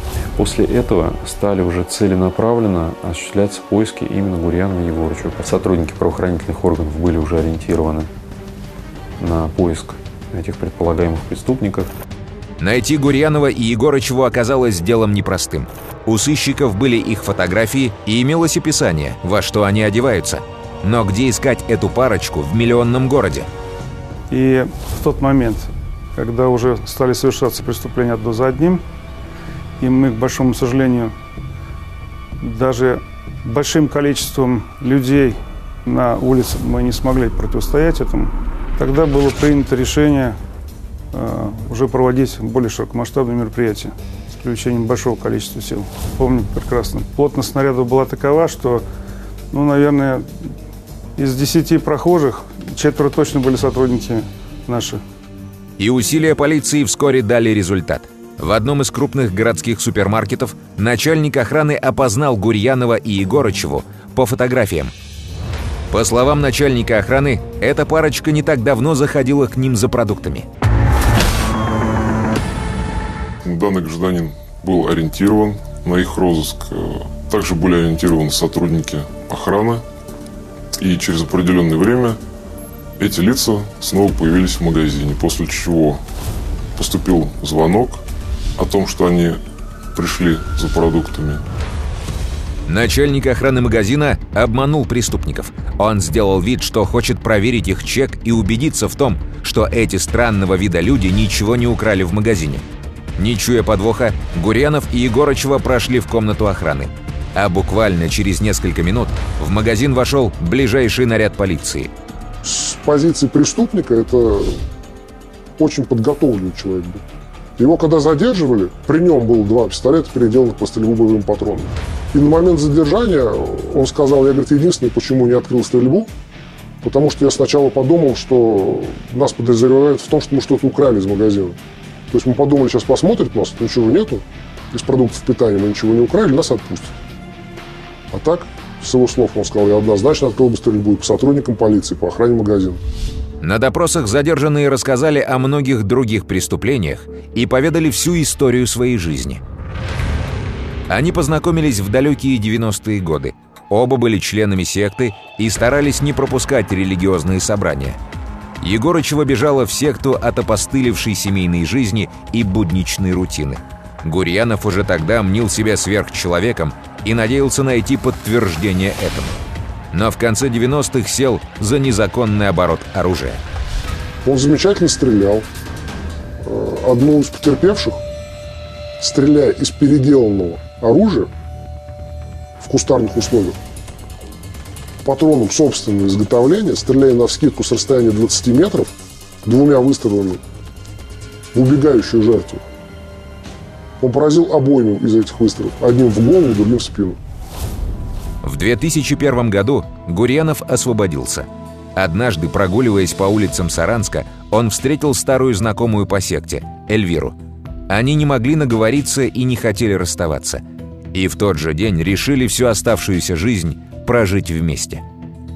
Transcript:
После этого стали уже целенаправленно осуществляться поиски именно Гурьянова и Егорычева. Сотрудники правоохранительных органов были уже ориентированы на поиск этих предполагаемых преступников. Найти Гурьянова и Егорычеву оказалось делом непростым. У сыщиков были их фотографии и имелось описание, во что они одеваются – но где искать эту парочку в миллионном городе? И в тот момент, когда уже стали совершаться преступления одно за одним, и мы, к большому сожалению, даже большим количеством людей на улице мы не смогли противостоять этому, тогда было принято решение уже проводить более широкомасштабные мероприятия с привлечением большого количества сил. Помню прекрасно. Плотность снарядов была такова, что, ну, наверное, из десяти прохожих четверо точно были сотрудники наши. И усилия полиции вскоре дали результат. В одном из крупных городских супермаркетов начальник охраны опознал Гурьянова и Егорычеву по фотографиям. По словам начальника охраны, эта парочка не так давно заходила к ним за продуктами. Данный гражданин был ориентирован на их розыск. Также были ориентированы сотрудники охраны и через определенное время эти лица снова появились в магазине, после чего поступил звонок о том, что они пришли за продуктами. Начальник охраны магазина обманул преступников. Он сделал вид, что хочет проверить их чек и убедиться в том, что эти странного вида люди ничего не украли в магазине. Не чуя подвоха, Гурьянов и Егорычева прошли в комнату охраны. А буквально через несколько минут в магазин вошел ближайший наряд полиции. С позиции преступника это очень подготовленный человек был. Его когда задерживали, при нем было два пистолета, переделанных по стрельбу боевым патроном. И на момент задержания он сказал, я, говорит, единственное, почему не открыл стрельбу, потому что я сначала подумал, что нас подозревают в том, что мы что-то украли из магазина. То есть мы подумали, сейчас посмотрят нас, ничего нету, из продуктов питания мы ничего не украли, нас отпустят. А так, с его слов он сказал, я однозначно открыл бы стрельбу по сотрудникам полиции, по охране магазина. На допросах задержанные рассказали о многих других преступлениях и поведали всю историю своей жизни. Они познакомились в далекие 90-е годы. Оба были членами секты и старались не пропускать религиозные собрания. Егорычева бежала в секту от опостылевшей семейной жизни и будничной рутины. Гурьянов уже тогда мнил себя сверхчеловеком и надеялся найти подтверждение этому. Но в конце 90-х сел за незаконный оборот оружия. Он замечательно стрелял. Э, одну из потерпевших, стреляя из переделанного оружия в кустарных условиях, патроном собственного изготовления, стреляя на вскидку с расстояния 20 метров, двумя выстрелами в убегающую жертву, он поразил обоими из этих выстрелов. Одним в голову, другим в спину. В 2001 году Гурьянов освободился. Однажды, прогуливаясь по улицам Саранска, он встретил старую знакомую по секте, Эльвиру. Они не могли наговориться и не хотели расставаться. И в тот же день решили всю оставшуюся жизнь прожить вместе.